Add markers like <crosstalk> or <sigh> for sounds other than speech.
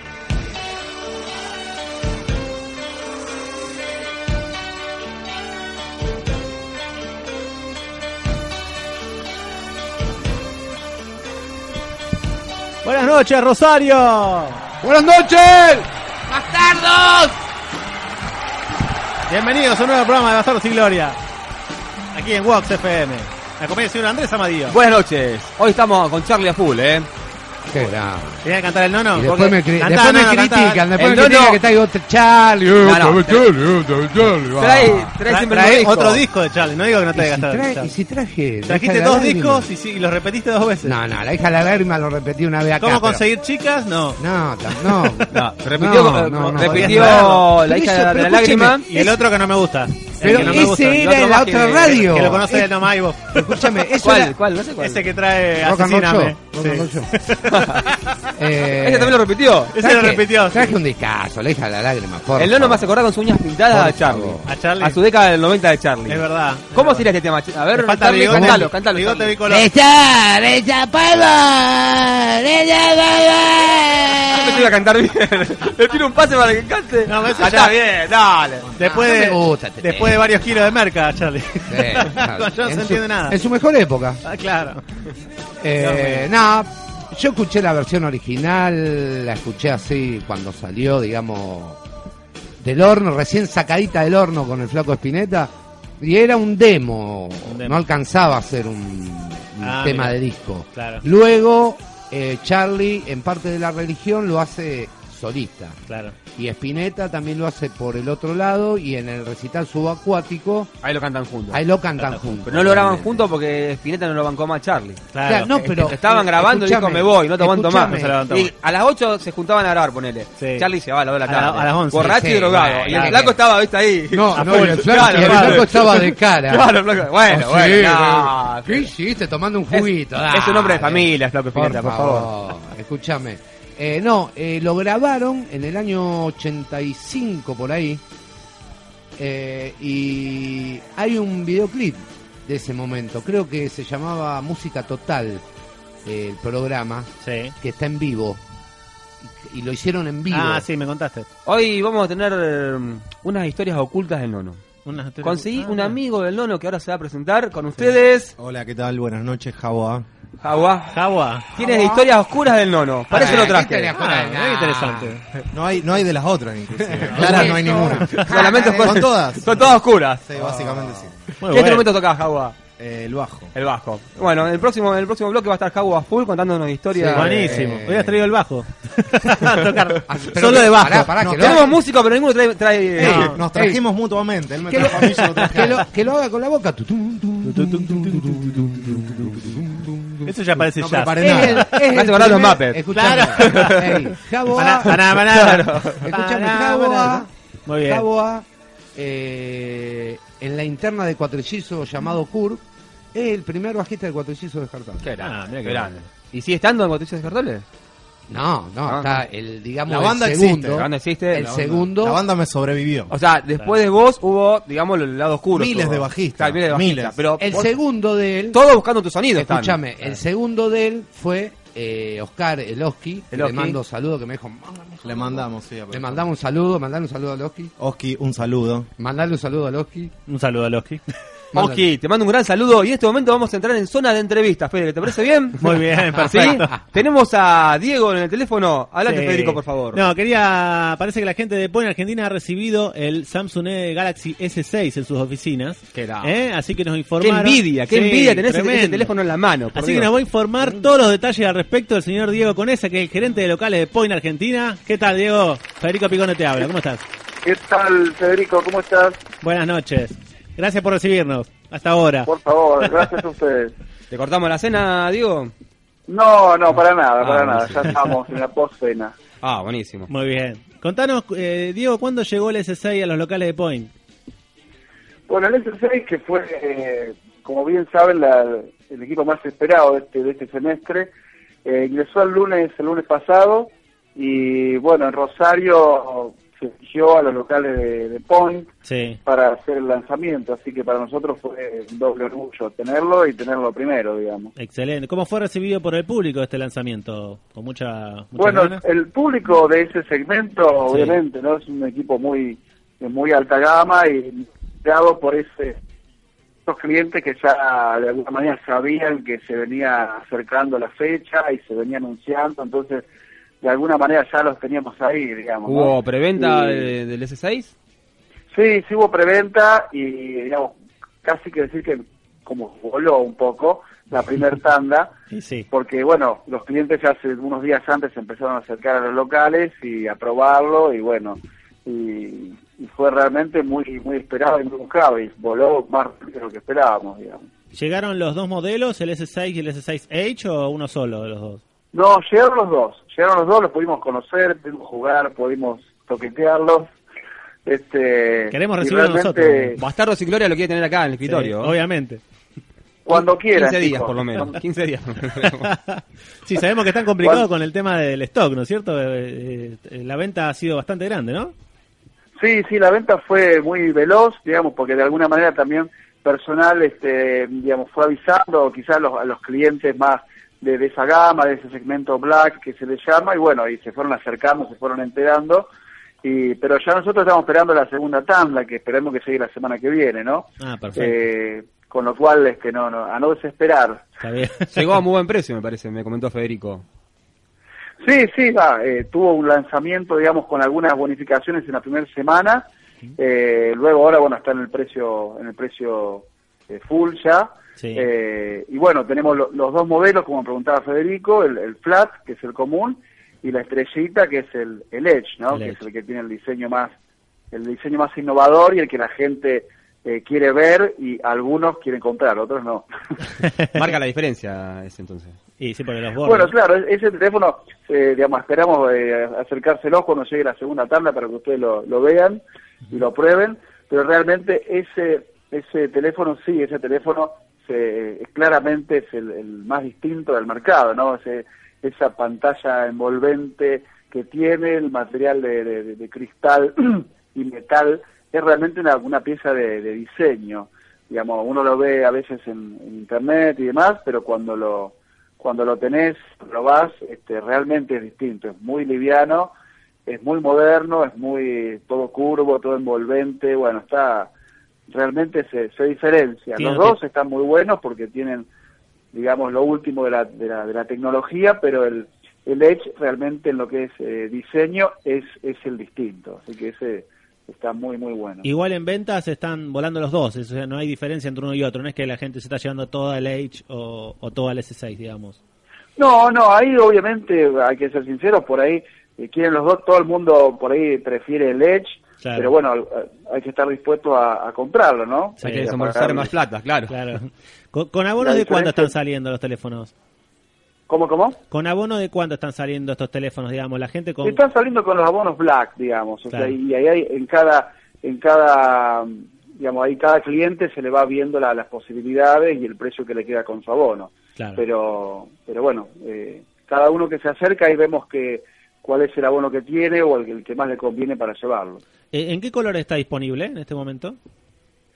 Buenas noches, Rosario. Buenas noches. ¡Bastardos! Bienvenidos a un nuevo programa de Bastardos y Gloria. Aquí en Vox FM. La comedia del señor Andrés Amadío. Buenas noches. Hoy estamos con Charlie a full, ¿eh? Qué grave. ¿Tenía que cantar el nono? Y después me, cri- Cantá, después me nono, cantá. critican, después El me critican nono- que traigo otro Charlie, eh, No, no, otro trae- Charlie, otro Charlie, va. Trae, trae Tra- siempre trae el mismo otro disco de Charlie. No digo que no Y te haya si gastado. trae- Charlie. y si traje... la Trajiste hija de dos la discos lágrima? y, sí, y los repetiste dos veces. No, no, la hija de la lágrima lo repetí una vez acá. ¿Cómo pero- conseguir chicas? No. No, tam- no. No, repitió, No, eh, no, no, repitió no, no. la hija Pero eso, de la pero escúcheme. lágrima. Y el otro que no me gusta. Pero el que no me ese gusta. el era otro en la más que- otra radio. Que lo conoce de Nomai vos. <laughs> Escúchame, eso ¿Cuál? era... ¿Cuál? No sé cuál. Ese que trae Rock and Roll Asesiname. Show, Rock and Roll <laughs> Sí. Show. <laughs> Eh, Ese también lo repitió. Ese lo traje- repitió. sí. Traje un discazo, la hija de la lágrima, por El nono favor. más acordado con sus uñas pintadas Por a Charlie. favor. A Charlie. A su década del 90 de Charlie. Es verdad. ¿Cómo Es sería este tema? A ver, verdad. Le falta Charlie, bigote. cantalo, cantalo. Bigote Charlie. bicolor. ¡Esa, esa palma! ¡Esa palma! No te iba a cantar bien. <laughs> Le tiro un pase para que cante. No, ese ya- Ah, Está bien, dale. Después, Ah, no de, me gusta este después de varios kilos de merca, Charlie. <laughs> no, yo no se entiende nada. En su mejor época. Ah, claro. Eh, no, yo escuché la versión original, la escuché así cuando salió, digamos, del horno, recién sacadita del horno con el flaco Espineta. Y era un demo, Un demo. no alcanzaba a ser un, un Ah, tema mira. de disco. Claro. Luego, eh, Charlie, en parte de la religión, lo hace solista. Claro. Y Espineta también lo hace por el otro lado y en el recital subacuático, Ahí lo cantan juntos. ahí lo cantan juntos. Pero no lo graban realmente. juntos porque Spinetta no lo bancó más Charlie. Claro. Claro, no, pero Estaban grabando y dijo, escúchame, me voy, no te aguanto más. escúchame. No se la aguantó Y más. a las 8 se juntaban a grabar, ponele. Sí. Charlie se va a la hora de la A la- tarde. a las 11. Borracho Sí, y drogado. bueno, y el claro. flaco estaba, viste, ahí. No, <laughs> A no, full. y el Ah, flaco, Claro, y el claro. flaco estaba de cara. <laughs> Claro, flaco. Bueno, Ah, sí, bueno. pero- no. ¿Qué hiciste tomando un Es- juguito? es, un hombre de Dale. familia, flaco Por Spinetta, por favor. favor, escúchame. Eh, no, eh, lo grabaron en el año 85 por ahí. Eh, y hay un videoclip de ese momento. Creo que se llamaba Música Total, eh, el programa, Sí. que está en vivo. Y, y lo hicieron en vivo. Ah, sí, me contaste. Hoy vamos a tener eh, unas historias ocultas del nono. Una- Conseguí Ah, un mira. amigo del nono que ahora se va a presentar con ustedes. Hola, ¿qué tal? Buenas noches, Jaboa. Jaguá. Jagua. Tienes historias oscuras del nono. Para eso Ah, lo ¿qué tenés? traje. Ah, muy interesante. No hay, no hay de las otras, inclusive. Clara, no hay <laughs> ninguna. Solamente ¿Son todas? Son todas oscuras. Sí, básicamente sí. Muy ¿Qué bueno. instrumento tocás, Jaguá? Eh, el bajo. El bajo. Bueno, en el próximo, en el próximo bloque va a estar Jaguá Full contándonos historias. Sí, Buenísimo. Eh. Hubieras traído el bajo. <laughs> <laughs> A tocar. Ah, pero Solo que- de bajo. pará, pará, No, que lo Tenemos haga- músicos, pero ninguno trae. eh, trae- Ey, No. nos trajimos mutuamente. Él me que, trajo a mí, <laughs> yo lo lo, traje que, a él. lo, que lo haga con la boca. Tutum, tum, tum, tum, tum, tum, tum, tum. Eso ya parece No jazz. preparé Es el- nada. es el Me hace acordar los primer- Muppets. Escuchame. Ey, Jabo Paná, A. paná, paná. Escuchame, Paná, Jabo paná. A. Muy bien. Jabo A, eh, en la interna de Cuatricizo llamado Cur, es el primer bajista de Cuatricizo descartado. Qué grande, Ah, mirá qué qué grande. ¿Y sigue estando en Botellas Descartables? No, no, No, está el, digamos, La banda el existe, segundo. La banda existe, El la banda- segundo. La banda me sobrevivió. O sea, después de vos hubo, digamos, el lado oscuro. Miles estuvo. de bajistas, Claro, miles de bajistas. miles. Pero el vos- segundo de él. todos buscando tu sonido. están. Escúchame, el segundo de él fue eh, Oscar Eloski. que Le Eloski. mando saludo que me dijo. Le mandamos, sí. a- Le mandamos un saludo, mandale un saludo a Eloski. Oski, un saludo. Mandale un saludo a Eloski. Un saludo a Loski. Oski, te mando un gran saludo y en este momento vamos a entrar en zona de entrevistas, Fede, ¿te parece bien? <laughs> Muy bien, ¿Sí? perfecto. Tenemos a Diego en el teléfono. Adelante, Sí. Federico, por favor. No, quería. Parece que la gente de Pony Argentina ha recibido el Samsung E Galaxy S6 en sus oficinas. Qué grande. ¿Eh? Así que nos qué informaron. envidia, qué Sí, envidia tener ese- ese, tremendo. teléfono en la mano. por Así que Dios. nos va a informar todos los detalles al respecto del señor Diego Conesa, que es el gerente de locales de Point Argentina. ¿Qué tal, Diego? Federico Picone te habla. ¿Cómo estás? ¿Qué tal, Federico? ¿Cómo estás? Buenas noches. Gracias por recibirnos. Hasta ahora. Por favor, gracias a ustedes. <laughs> ¿Te cortamos la cena, Diego? No, no, para nada, para Ah, nada. sí. Ya estamos en la postcena. Ah, buenísimo. Muy bien. Contanos, eh, Diego, ¿cuándo llegó el S6 a los locales de Point? Bueno, el S6 que fue eh, como bien saben, la- el equipo más esperado de este, de este semestre. Eh, ingresó el lunes, el lunes pasado, y bueno, en Rosario se eligió a los locales de, de Point Sí. para hacer el lanzamiento, así que para nosotros fue un doble orgullo tenerlo y tenerlo primero, digamos. Excelente. ¿Cómo fue recibido por el público este lanzamiento? Con mucha. muchas Bueno, ganas? el público de ese segmento, obviamente, no es un equipo muy de muy alta gama y dado por ese esos clientes que ya de alguna manera sabían que se venía acercando la fecha y se venía anunciando, entonces de alguna manera ya los teníamos ahí, digamos. ¿no? ¿Hubo preventa Y- de- del S6? Sí, sí hubo preventa y, digamos, casi que decir que como voló un poco la primer tanda, Y sí. porque, bueno, los clientes ya hace unos días antes se empezaron a acercar a los locales y a probarlo y, bueno, y, y fue realmente muy muy esperado y muy buscado y voló más de lo que esperábamos, digamos. ¿Llegaron los dos modelos, el S6 y el S6H, o uno solo de los dos? No, llegaron los dos, llegaron los dos, los pudimos conocer, pudimos jugar, pudimos toquetearlos. Este, Queremos y recibirlos realmente- nosotros. ¿eh? Bastardos y Gloria lo quiere tener acá en el escritorio. Sí, obviamente. Cuando quieran. 15 días chicos. por <laughs> lo menos. 15 días. <laughs> sí, sabemos que están complicados ¿Cuál? con el tema del stock, ¿no es cierto? Eh, eh, La venta ha sido bastante grande, ¿no? Sí, sí, la venta fue muy veloz, digamos, porque de alguna manera también personal, este, digamos, fue avisando quizás a los, a los clientes más de, de esa gama, de ese segmento black que se le llama, y bueno, y se fueron acercando, se fueron enterando, y, pero ya nosotros estamos esperando la segunda tanda, que esperemos que llegue la semana que viene, ¿no? Ah, perfecto. Eh, con lo cual, este, no, no, a no desesperar. Está bien. <laughs> Llegó a muy buen precio, me parece, me comentó Federico. Sí, sí, va, eh, tuvo un lanzamiento, digamos, con algunas bonificaciones en la primera semana. Eh, luego ahora, bueno, está en el precio, en el precio eh, full ya. Sí. Eh, y bueno, tenemos lo- los dos modelos, como preguntaba Federico, el, el flat, que es el común, y la estrellita, que es el, el edge, ¿no? El que Edge. es el que tiene el diseño más, el diseño más innovador y el que la gente eh, quiere ver y algunos quieren comprar, otros no. Marca la diferencia ese entonces. Y sí, porque los Bueno, ¿eh? bordes. claro, e- ese teléfono, eh, digamos, esperamos eh, acercárselos cuando llegue la segunda tanda para que ustedes lo, lo vean y lo prueben, pero realmente ese ese teléfono, sí, ese teléfono se, claramente es el, el más distinto del mercado, ¿no? Ese- esa pantalla envolvente que tiene, el material de, de- de- de cristal <clears throat> y metal, es realmente una, una pieza de, de diseño. Digamos, uno lo ve a veces en- en internet y demás, pero cuando lo, cuando lo tenés, lo vas, este, realmente es distinto, es muy liviano, es muy moderno, es muy todo curvo, todo envolvente, bueno, está, realmente se, se diferencia. Tiene Los que- dos están muy buenos porque tienen, digamos, lo último de la, de la, de la tecnología, pero el, el Edge realmente en lo que es eh, diseño es, es el distinto, así que ese está muy, muy bueno. Igual en ventas están volando los dos, o sea, no hay diferencia entre uno y otro, no es que la gente se está llevando toda el H o, o toda el S6, digamos. No, no, ahí obviamente hay que ser sinceros, por ahí eh, quieren los dos, todo el mundo por ahí prefiere el Edge, Claro. pero bueno, eh, hay que estar dispuesto a, a comprarlo, ¿no? Eh, Sí, Hay que para desembolsar más plata, claro. Claro. ¿Con, con abonos La de cuándo diferencia- están saliendo los teléfonos? ¿Cómo, cómo? ¿Con abono de cuándo están saliendo estos teléfonos, digamos? La gente con... Están saliendo con los abonos black, digamos, o Claro. sea, y ahí hay, en cada, en cada, mm, digamos, ahí cada cliente se le va viendo la- las posibilidades y el precio que le queda con su abono. Claro. Pero, pero bueno, eh, cada uno que se acerca y vemos que cuál es el abono que tiene o el, el que más le conviene para llevarlo. Eh, ¿En qué color está disponible en este momento?